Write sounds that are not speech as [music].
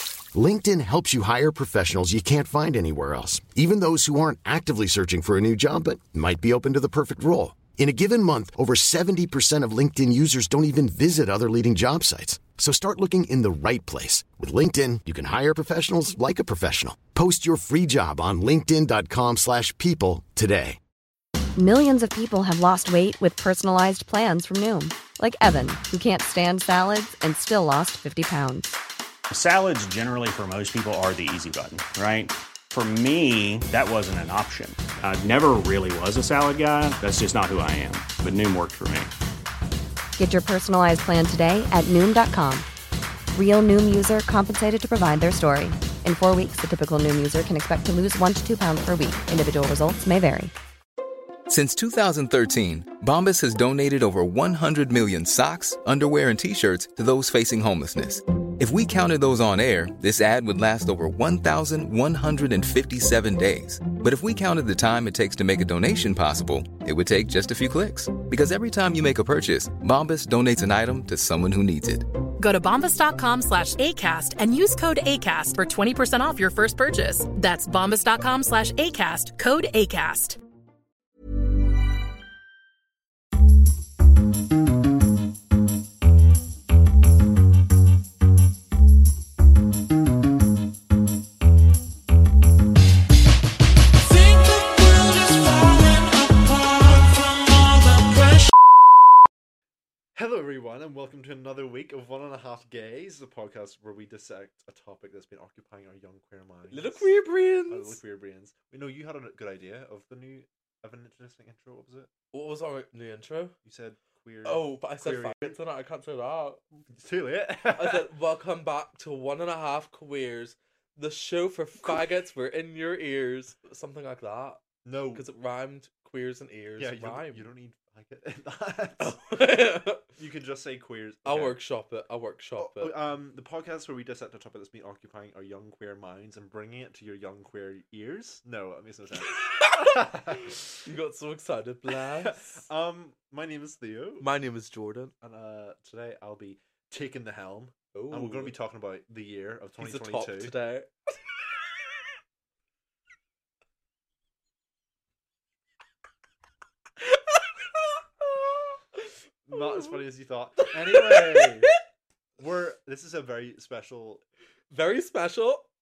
LinkedIn helps you hire professionals you can't find anywhere else, even those who aren't actively searching for a new job but might be open to the perfect role. In a given month, over 70% of LinkedIn users don't even visit other leading job sites. So start looking in the right place. With LinkedIn, you can hire professionals like a professional. Post your free job on linkedin.com/people slash people today. Millions of people have lost weight with personalized plans from Noom, like Evan, who can't stand salads and still lost 50 pounds. Salads, generally, for most people, are the easy button, right? For me, that wasn't an option. I never really was a salad guy. That's just not who I am. But Noom worked for me. Get your personalized plan today at Noom.com. Real Noom user compensated to provide their story. In four weeks, the typical Noom user can expect to lose one to two pounds per week. Individual results may vary. Since 2013, Bombas has donated over 100 million socks, underwear, and t shirts to those facing homelessness. If we counted those on air, this ad would last over 1,157 days. But if we counted the time it takes to make a donation possible, it would take just a few clicks. Because every time you make a purchase, Bombas donates an item to someone who needs it. Go to bombas.com slash ACAST and use code ACAST for 20% off your first purchase. That's bombas.com slash ACAST, code ACAST. Hello, everyone, and welcome to another week of One and a Half Gays, the podcast where we dissect a topic that's been occupying our young queer minds. Little queer Our Oh, Little brains. queer brains. We know you had a good idea of the new, of an interesting intro. What was it? What was our new intro? You said queer. Oh, but I said queer- faggots tonight. I can't say that. [laughs] It's too late. I said, "Welcome back to One and a Half Queers, the show for faggots. We're in your ears, something like that, [laughs] no. because it rhymed. Queers and ears. Oh. yeah, you rhyme. Oh. don't, you don't need faggot in that. [laughs] You can just say queers. [laughs] I'll okay. workshop it. I'll workshop Oh, it. Um, the podcast where we dissect a topic that's been occupying our young queer minds and bringing it to your young queer ears. No, that makes no [laughs] sense. you got so excited, bless. [laughs] um, my name is Theo, My name is Jordan. and uh, today I'll be taking the helm, and we're going to be Ooh. talking about the year of He's the top 2022. today. [laughs] Not as funny as you [laughs] thought. Anyway, we're this is a very special, Very special.